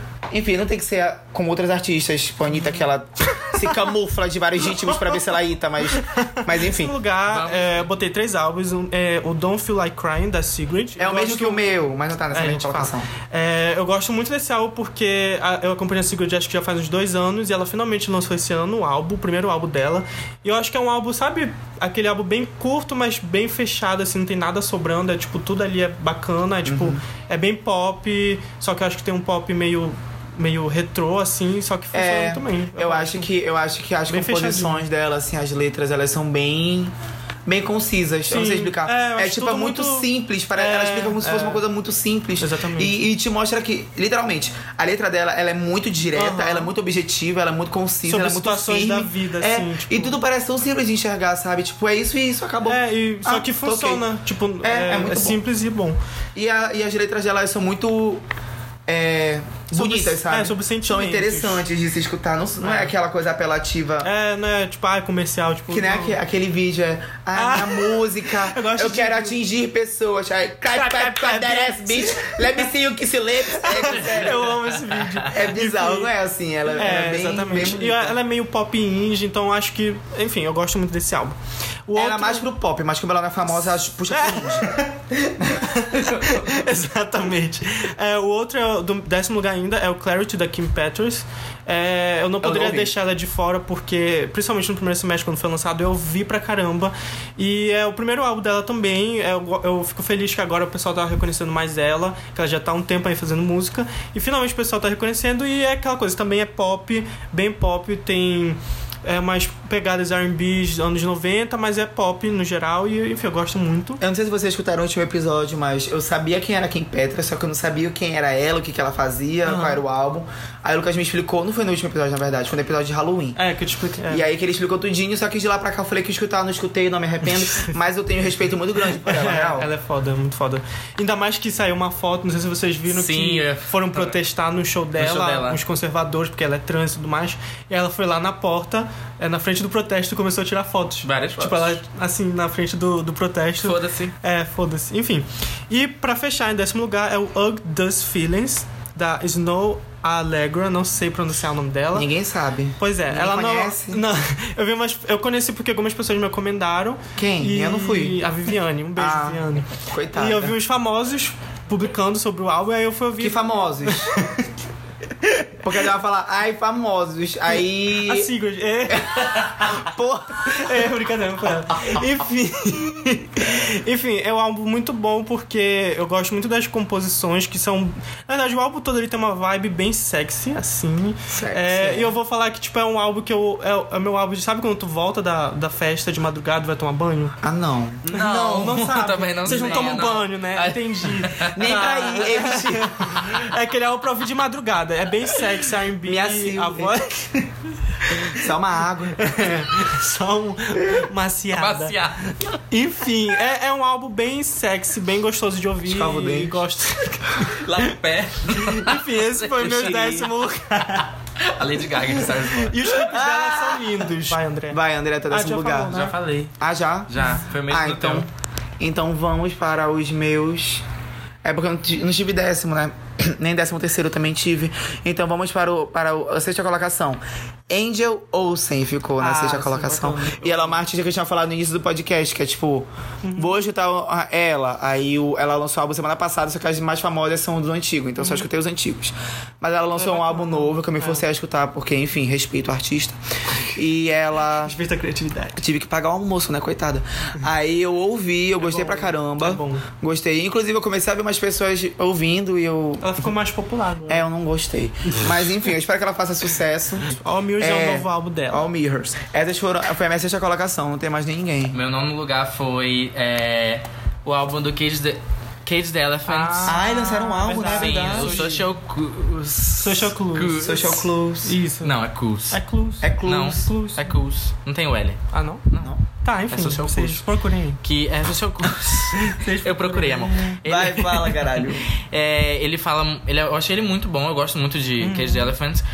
Enfim, não tem que ser a- como outras artistas, tipo a Anitta, que ela se camufla de vários ritmos pra ver se ela ita, mas. Mas enfim. Em lugar, Vamos. é, eu botei três álbuns. Um, é, o Don't Feel Like Crying, da Sigrid. É o Eu mesmo gosto- que o meu, mas não tá nessa É, a mesma gente colocação. fala. É, eu gosto muito desse álbum porque a- eu acompanho a Sigrid acho que já faz uns dois anos e ela finalmente lançou esse ano o álbum, o primeiro álbum dela. E eu acho que é um álbum, sabe, aquele álbum bem curto, mas bem fechado, assim, não tem nada sobrando, é tipo, tudo ali é bacana, é Uhum. tipo, é bem pop, só que eu acho que tem um pop meio, meio retrô, assim, só que funciona É, muito bem. eu acho que eu acho que as Bem composições dela, assim, as letras, elas são bem bem concisas, eu não Sim. sei explicar. É, eu É, acho tipo, é tudo muito, muito- simples, para É, ela explica como se fosse é. uma coisa muito simples. Exatamente. E, e te mostra que, literalmente, a letra dela, ela é muito direta, Aham. ela é muito objetiva, ela é muito concisa, Sobre ela é muito situações firme. da vida, É, assim, tipo- E tudo parece tão simples de enxergar, sabe? Tipo, é isso e isso, acabou. É, e, só Ah, que tá ok. funciona, tipo, É, é, é muito é bom. simples e bom. E, a- e as letras dela são muito. é, Sobre- bonitas, sabe? é, sobre são sentimentos. interessantes de se escutar. Não, não é. aquela coisa apelativa. É, né, tipo, ah, comercial, tipo... Que nem não. aque- aquele vídeo é. Ah, Ah. minha música. Eu Eu, gosto de- quero atingir pessoas. Aí, clap, clap, clap, that ass, bitch. Let me see you kiss your lips. É, sério. Eu amo esse vídeo. É bizarro, não é assim? Ela ela é, É, bem, exatamente. bem e bonita. ela é meio pop indie, então acho que, enfim, eu gosto muito desse álbum. O Ela é outro- mais pro pop, mas como ela não é famosa, ela puxa pro indie. Exatamente. É, o outro, é o- do décimo lugar ainda, é o Clarity da Kim Petras. É, eu não poderia ouvi. deixar ela de fora, porque, principalmente no primeiro semestre, quando foi lançado, eu vi pra caramba. E é o primeiro álbum dela também. É, eu, go- eu fico feliz que agora o pessoal tá reconhecendo mais ela, que ela já tá há um tempo aí fazendo música. E finalmente o pessoal tá reconhecendo, e é aquela coisa, também é pop, bem pop, tem. É, umas pegadas R&B dos anos 90, mas é pop no geral e enfim, eu gosto muito. Eu não sei se vocês escutaram o último episódio, mas eu sabia quem era Kim Petra, só que eu não sabia quem era ela, o que, que ela fazia, qual era o álbum. Aí o Lucas me explicou, não foi no último episódio, na verdade, foi no episódio de Halloween. É, que eu te expliquei. é. E aí que ele explicou tudinho, só que de lá pra cá eu falei que escutar, não escutei, não me arrependo, mas eu tenho respeito muito grande por ela, na real. É, ela é foda, é muito foda. Ainda mais que saiu uma foto, não sei se vocês viram, Sim, que é. foram protestar no show dela, show dela. os conservadores, porque ela é trans e tudo mais. E ela foi lá na porta, é, na frente do protesto, e começou a tirar fotos. Várias Tipo, fotos. ela, assim, na frente do, do protesto. Foda-se. É, foda-se. Enfim. E pra fechar, em décimo lugar, é o Ugh Does Feelings, da Snow Allegra, não sei pronunciar o nome dela. Ninguém sabe. Pois é, Ninguém ela conhece? não. Não, eu vi umas. Eu conheci porque algumas pessoas me recomendaram. Quem? E Eu não fui. A Viviane, um beijo, Ah, Viviane. Coitada. E eu vi os famosos publicando sobre o álbum, aí eu fui ouvir. Que famosos. Porque ela vai falar, ai, famosos. Aí. A Sigurd. É, porra. é brincadeira, não foi ela. Enfim. Enfim, é um álbum muito bom porque eu gosto muito das composições que são. Na verdade, o álbum todo ele tem uma vibe bem sexy, assim. Sexy, É, é. E eu vou falar que, tipo, é um álbum que eu. É, é meu álbum de. Sabe quando tu volta da, da festa de madrugada e vai tomar banho? Ah, não. Não, não sabe. também não Vocês não sei, tomam não. banho, né? Ah. Entendi. Nem pra ir, Ah. evite. É aquele álbum pra ouvir de madrugada. É bem sexy, R&B, Me assume. a voz... Só uma água. Só um maciada. Passear. Enfim, é, é um álbum bem sexy, bem gostoso de ouvir. Escova o e dente. gosto. Lá no pé. Enfim, esse foi o meu Sim. décimo lugar. A Lady Gaga de Star Wars. E os clipes dela são lindos. Vai, André. Vai, André, tá Ah, décimo já lugar. falou, né? Já falei. Ah, já? Já. Foi o mesmo Ah, do então. teu. Então vamos para os meus. É porque eu não ti- não tive décimo, né? Nem décimo terceiro eu também tive. Então vamos para, o, para o- a sexta colocação. Angel Olsen ficou na Ah, sexta sim, colocação. bacana. E ela é uma artista que eu tinha falado no início do podcast, que é tipo, Uhum. vou escutar a- ela. Aí o- ela lançou o álbum semana passada, só que as mais famosas são dos antigos, então eu Uhum. só escutei os antigos. Mas ela lançou um álbum novo que eu me forcei a escutar, porque, enfim, respeito o artista. E ela. Respeita a criatividade. Tive que pagar o almoço, né, coitada? Aí eu ouvi, eu gostei bom, pra caramba. é bom. Gostei. Inclusive, eu comecei a ver umas pessoas ouvindo e eu. Ela ficou mais popular agora. É, eu não gostei. Mas enfim, eu espero que ela faça sucesso. All Mills é, o novo álbum dela. All Mirrors. Essas foram. Foi a minha sexta colocação, não tem mais ninguém. Meu nono lugar foi é, o álbum do Kids The, Cage the Elephants. Ah, Ai, lançaram um álbum, né? verdade. Sim, Verdade. o Social Clues. Social Clues. Social Clues. Isso. Não, é Clues. É Clues. É Clues. Não, Clues. é Clues. Não tem o L. Ah, não? Não. Tá, enfim. É Social vocês Clues. procurem aí. Que é Social Clues. Vocês Eu procurei, amor. Ele- Vai, fala, caralho. É, ele fala. Ele, eu achei ele muito bom, eu gosto muito de Uhum. Cage the Elephants.